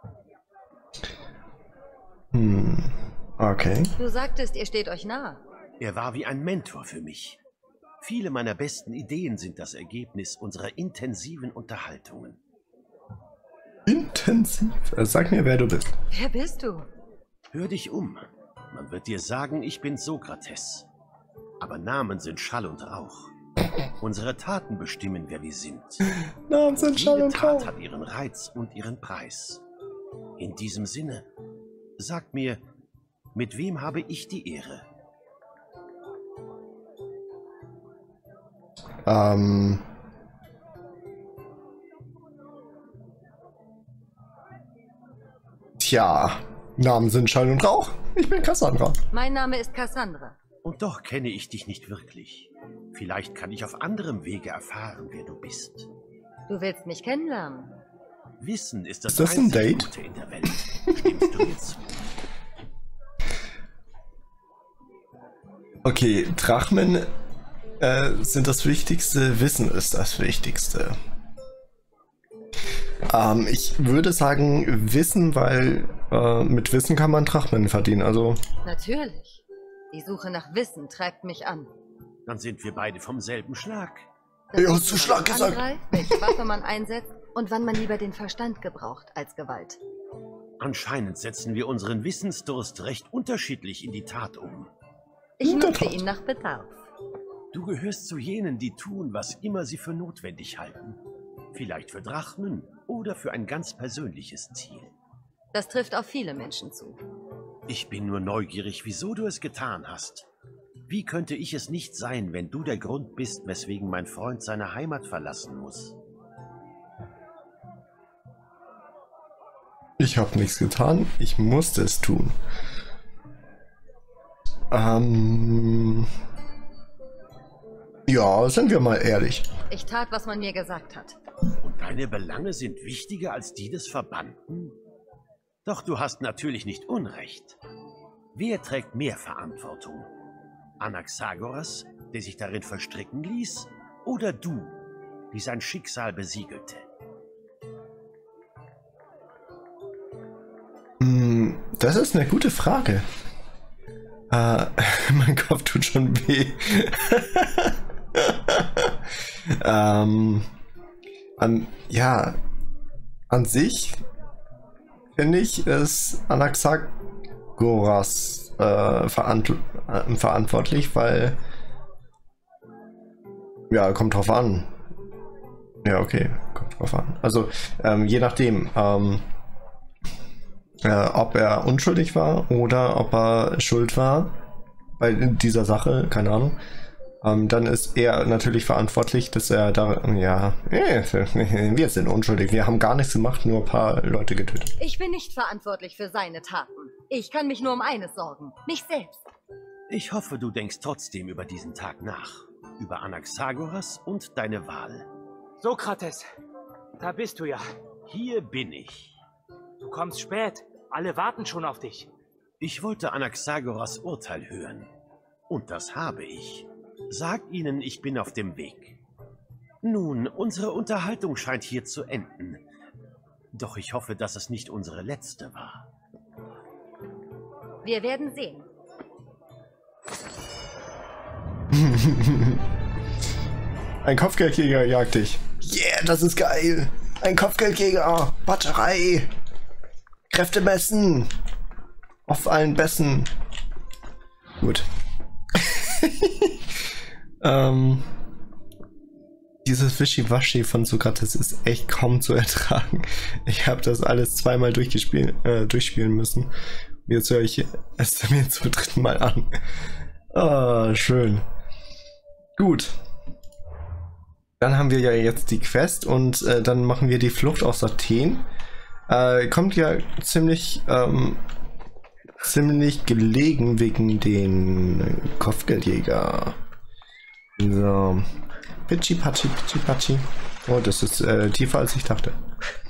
Hm. Okay. Du sagtest, ihr steht euch nah. Er war wie ein Mentor für mich. Viele meiner besten Ideen sind das Ergebnis unserer intensiven Unterhaltungen. Intensiv? Äh, sag mir, wer du bist. Wer bist du? Hör dich um. Man wird dir sagen, ich bin Sokrates. Aber Namen sind Schall und Rauch. Unsere Taten bestimmen, wer wir sind. Namen sind Schall Jede und Tat Rauch. hat ihren Reiz und ihren Preis. In diesem Sinne, sag mir, mit wem habe ich die Ehre? Ähm. Tja, Namen sind Schall und Rauch. Ich bin Cassandra. Mein Name ist Cassandra. Und doch kenne ich dich nicht wirklich. Vielleicht kann ich auf anderem Wege erfahren, wer du bist. Du willst mich kennenlernen. Wissen ist das, Ist das ein Date? Gute in der Welt. Stimmst du zu? Okay, Drachmen äh, sind das Wichtigste, Wissen ist das Wichtigste. Ähm, ich würde sagen Wissen, weil äh, mit Wissen kann man Drachmen verdienen. Also, Natürlich. Die Suche nach Wissen treibt mich an. Dann sind wir beide vom selben Schlag. Das Ja, zu Schlag gesagt. angreift, welche Waffe man einsetzt und wann man lieber den Verstand gebraucht als Gewalt. Anscheinend setzen wir unseren Wissensdurst recht unterschiedlich in die Tat um. Ich nutze ihn nach Bedarf. Du gehörst zu jenen, die tun, was immer sie für notwendig halten. Vielleicht für Drachmen oder für ein ganz persönliches Ziel. Das trifft auf viele Menschen zu. Ich bin nur neugierig, wieso du es getan hast. Wie könnte ich es nicht sein, wenn du der Grund bist, weswegen mein Freund seine Heimat verlassen muss? Ich habe nichts getan, ich musste es tun. Ähm. Ja, sind wir mal ehrlich. Ich tat, was man mir gesagt hat. Und deine Belange sind wichtiger als die des Verbannten? Doch du hast natürlich nicht Unrecht. Wer trägt mehr Verantwortung? Anaxagoras, der sich darin verstricken ließ, oder du, die sein Schicksal besiegelte? Hm, Das ist eine gute Frage. Äh, mein Kopf tut schon weh. ähm, an, ja, an sich finde ich ist Anaxagoras äh, verant äh, verantwortlich, weil ja, kommt drauf an. Ja, okay, kommt drauf an. Also, ähm, je nachdem, ähm, äh, ob er unschuldig war oder ob er schuld war bei dieser Sache, keine Ahnung. Ähm, dann ist er natürlich verantwortlich, dass er da, ja, wir sind unschuldig, wir haben gar nichts gemacht, nur ein paar Leute getötet. Ich bin nicht verantwortlich für seine Taten. Ich kann mich nur um eines sorgen. Mich selbst. Ich hoffe, du denkst trotzdem über diesen Tag nach. Über Anaxagoras und deine Wahl. Sokrates, da bist du ja. Hier bin ich. Du kommst spät. Alle warten schon auf dich. Ich wollte Anaxagoras Urteil hören. Und das habe ich. Sag ihnen, ich bin auf dem Weg. Nun, unsere Unterhaltung scheint hier zu enden. Doch ich hoffe, dass es nicht unsere letzte war. Wir werden sehen. Ein Kopfgeldjäger jagt dich. Yeah, das ist geil. Ein Kopfgeldjäger. Batterei. Kräfte messen. Auf allen Bässen. Gut. ähm, dieses Wischiwaschi von Sokrates ist echt kaum zu ertragen. Ich habe das alles zweimal durchgespielt, äh, durchspielen müssen. Jetzt höre ich es mir zum dritten Mal an. Ah, schön. Gut. Dann haben wir ja jetzt die Quest und äh, dann machen wir die Flucht aus Athen. Äh, kommt ja ziemlich, ähm, ziemlich gelegen wegen den Kopfgeldjäger. So. Pitschi Patschi, Pitschi Patschi. Oh, das ist äh, tiefer als ich dachte.